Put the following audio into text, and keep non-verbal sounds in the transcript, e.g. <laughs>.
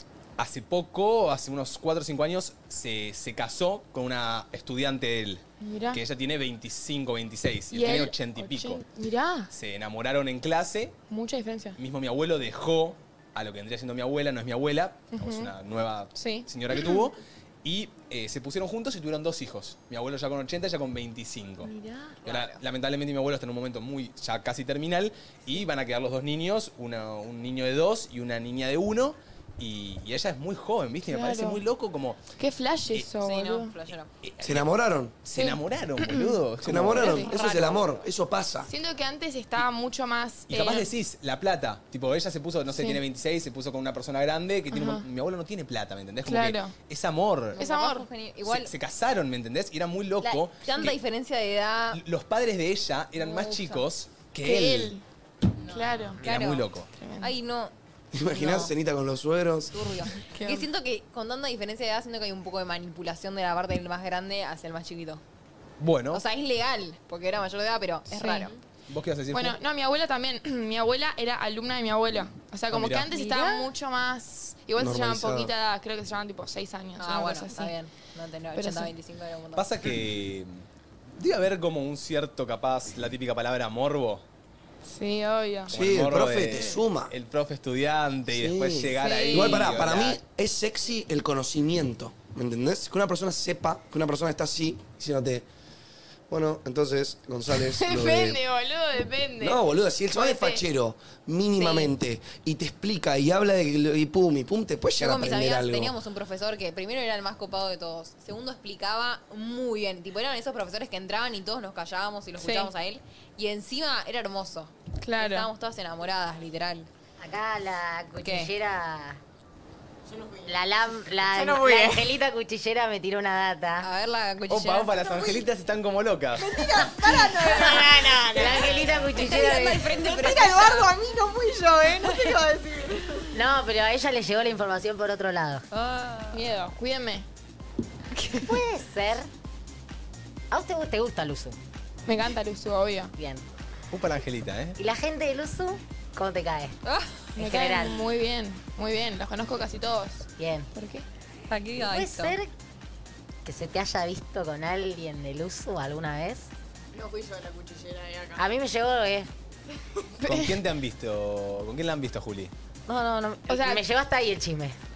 hace poco, hace unos 4 o 5 años, se, se casó con una estudiante de él. Mirá. Que ella tiene 25, 26. Y, él tiene 80 y pico. Mirá, Se enamoraron en clase. mucha diferencia. Mismo mi abuelo dejó a lo que vendría siendo mi abuela, no es mi abuela, es Ujú. una nueva Sí. señora que tuvo. Y eh, se pusieron juntos y tuvieron dos hijos. Mi abuelo ya con 80, ella con 25. Mirá. Y ahora, lamentablemente, mi abuelo está en un momento muy, ya casi terminal, y van a quedar los dos niños, una- un niño de dos y una niña de uno, y, y ella es muy joven, ¿viste? Y Me Claro. parece muy loco como... <clears throat> Qué flash Eh, eso, Sí, boludo. no, flashero. ¿Se enamoraron? Se enamoraron, boludo. Es Se como- enamoraron. Es Eso es raro. el amor. Eso pasa. Siento que antes estaba mucho más... Y capaz eh, decís, la plata. Tipo, ella se puso, no sé, Sí. tiene 26, se puso con una persona grande que tiene un Ajá. mon- Mi abuelo no tiene plata, ¿me entendés? Como Claro. que es amor. Es amor. Se, Igual, se casaron, ¿me entendés? Y era muy la- loco. tanta que diferencia de edad. los padres de ella eran más Mucho. chicos que, Que él. él. Claro. Era Claro. muy loco. Ay, no, ¿Te imaginás No. cenita con los suegros? <laughs> turbio. Qué que onda. siento que con tanta diferencia de edad, siento que hay un poco de manipulación de la parte del más grande hacia el más chiquito. Bueno, O sea, es legal, porque era mayor de edad, pero es Sí. raro. vos qué ibas a decir. Bueno, Ju? <clears throat> no, mi abuela también. mi abuela era alumna de mi abuelo. O sea, Ah, como mirá. que antes estaba mucho más. Igual se llaman Normalizado. poquita edad, creo que se llaman tipo 6 años. Ah, una bueno, cosa está así. bien. No tenés Pero 80, sí. 25 era un montón. Pasa que debe haber como un cierto, capaz, la típica palabra morbo. Sí, obvio. Como morbo de- El profe estudiante y después llegar ahí. Igual para, y para hablar. mí es sexy el conocimiento. ¿Me entendés? Que una persona sepa que una persona está así diciéndote. Bueno, entonces, <laughs> González. lo de- Depende, boludo, depende. No, boludo, si el chaval es Porque te- fachero, mínimamente, y te explica y habla de que- y pum, y pum, te puedes Yo llegar a con mis aprender amigas algo. teníamos un profesor que primero era el más copado de todos, segundo explicaba muy bien, tipo eran esos profesores que entraban y todos nos callábamos y lo Sí. escuchábamos a él y encima era hermoso. Claro. Estábamos todas enamoradas, literal. Acá la cuchillera. La, lam- la, Yo no fui, la eh. angelita cuchillera me tiró una data. A ver la Opa, opa, las angelitas están como <laughs> locas. La angelita cuchillera. mirando me- al frente, pero Mentira, está- Eduardo, a mí no fui yo, ¿eh? No te iba a decir. No, pero a ella le llegó la información por otro lado. Miedo, cuídenme. Puede ser. ¿A usted te gusta Luzu? Me encanta Luzu, obvio. Bien. Upa, la angelita, ¿eh? ¿Y la gente de Luzu? ¿Cómo te cae? Me en caen general. muy bien, muy bien. Los conozco casi todos. Bien. ¿Por qué? Aquí ¿Puede ser que se te haya visto con alguien de Luzu alguna vez? No fui yo la cuchillera de acá. A mí me llegó, eh, ¿Con quién te han visto? ¿Con quién la han visto, Juli? No, no, no. me llegó hasta ahí el chisme.